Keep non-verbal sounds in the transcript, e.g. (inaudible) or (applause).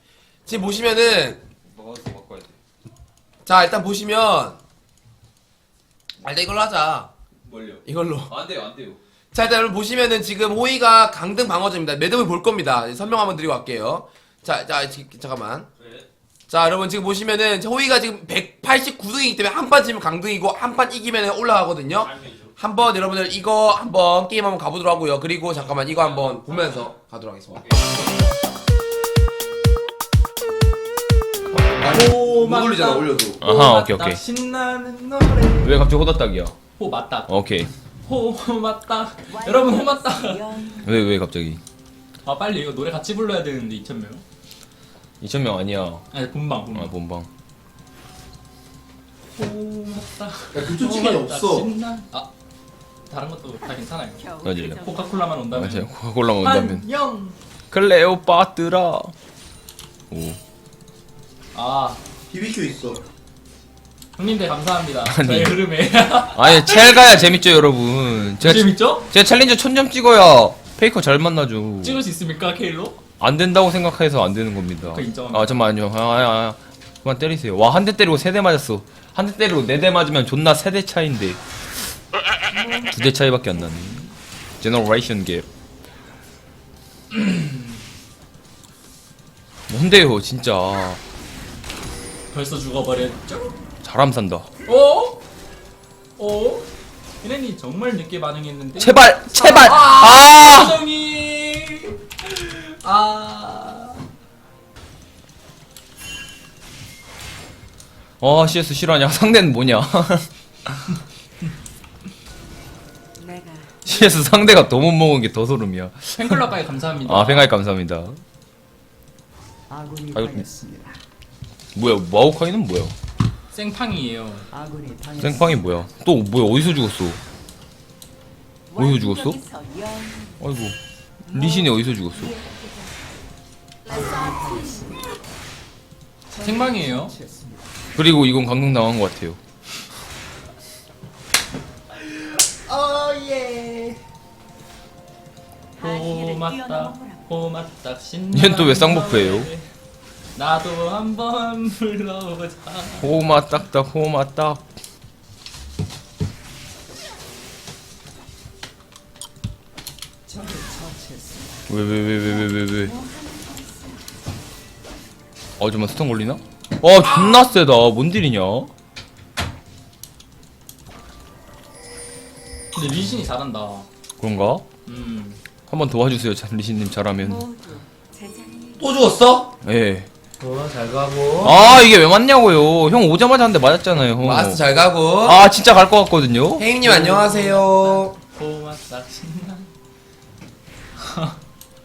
지금 보시면은 먹어서 바꿔야 돼. 자 일단 보시면 아 일단 이걸로 하자. 뭘요? 이걸로. 안 돼요 안 돼요. 자 일단 여러분 보시면은 지금 호의가 강등 방어전입니다. 매듭을 볼 겁니다. 설명 한번 드리고 갈게요. 자, 자 지- 잠깐만. 왜? 자 여러분 지금 보시면은 호의가 지금 189등이기 때문에 한 판 지면 강등이고 한 판 이기면 올라가거든요. 한번 여러분들 이거 한번 게임 한번 가보도록 하고요. 그리고 잠깐만 이거 한번 보면서 가도록 하겠습니다. 못 올리잖아 올려도. 아하, 오케이, 오케이. 신나는 노래. 왜 갑자기 호다딱이야? 호 맞다. 오케이. 호 맞다. 여러분 호 맞다. 왜 왜 갑자기? 아 빨리 이거 노래 같이 불러야 되는데 2천 명. 2천 명 아니야. 아니 본방 아 본방. 본방. 호 맞다. 야호 맞다, 없어. 신나. 아 다른 것도 다 괜찮아요. 맞아요. 코카콜라만 온다면. 맞아요. 코카콜라 온다면. 안녕. 클레오파트라. 오. 아 BBQ 있어. 형님들 감사합니다. 아니. 저의 흐름에. (laughs) 아니 첼 가야 재밌죠 여러분. 제가 재밌죠? 제가 챌린저 천점 찍어야 페이커 잘 만나죠. 찍을 수 있습니까 케일로? 안 된다고 생각해서 안 되는 겁니다. 그 인정합니다. 아 잠깐만요. 아, 아, 아. 그만 때리세요. 와 한 대 때리고 세 대 맞았어. 한 대 때리고 네 대 맞으면 존나 세 대 차인데 두 대 차이밖에 안 나네. 제너레이션 갭. (clears throat) 뭔데요 진짜 벌써 죽어버렸죠? 사람 산다. 어? 어? 이래니 정말 늦게 반응했는데. 제발 제발 아! 아! 표정이. 아. 어 CS 실화냐? (laughs) 상대는 뭐냐? (laughs) CS 상대가 더 못 먹은 게 더 소름이야. 팬클럽까지 감사합니다. 아 팽아이 감사합니다. 아군이 아이고. 당했습니다. 뭐야 마오카이는 뭐야? 생팡이에요. 아군이 당했습니다. 생팡이 뭐야? 또 뭐야 어디서 죽었어? 어디서 죽었어? 아이고 리신이 어디서 죽었어? 생방이에요. 그리고 이건 강등 당한 것 같아요. 고맙다. 고맙다. 신나. 얜 또왜 쌍꺼풀이에요? 나도 한번 불러보자. 호마 딱딱 호마 딱. 왜 왜 왜 왜 왜 왜 왜? 어 잠만 스턴 걸리나? 어 존나 세다. 뭔 딜이냐? 근데 리신이 잘한다. 그런가? 음. 한번 도와주세요, 자- 리신님 잘하면. 모두 제자리에 또 죽었어? 예. 어 잘 가고. 아 이게 왜 맞냐고요? 형 오자마자 한 대 맞았잖아요. 마스터 잘 가고. 아 진짜 갈 것 같거든요. 혜인님 안녕하세요. 고맙다. 신나.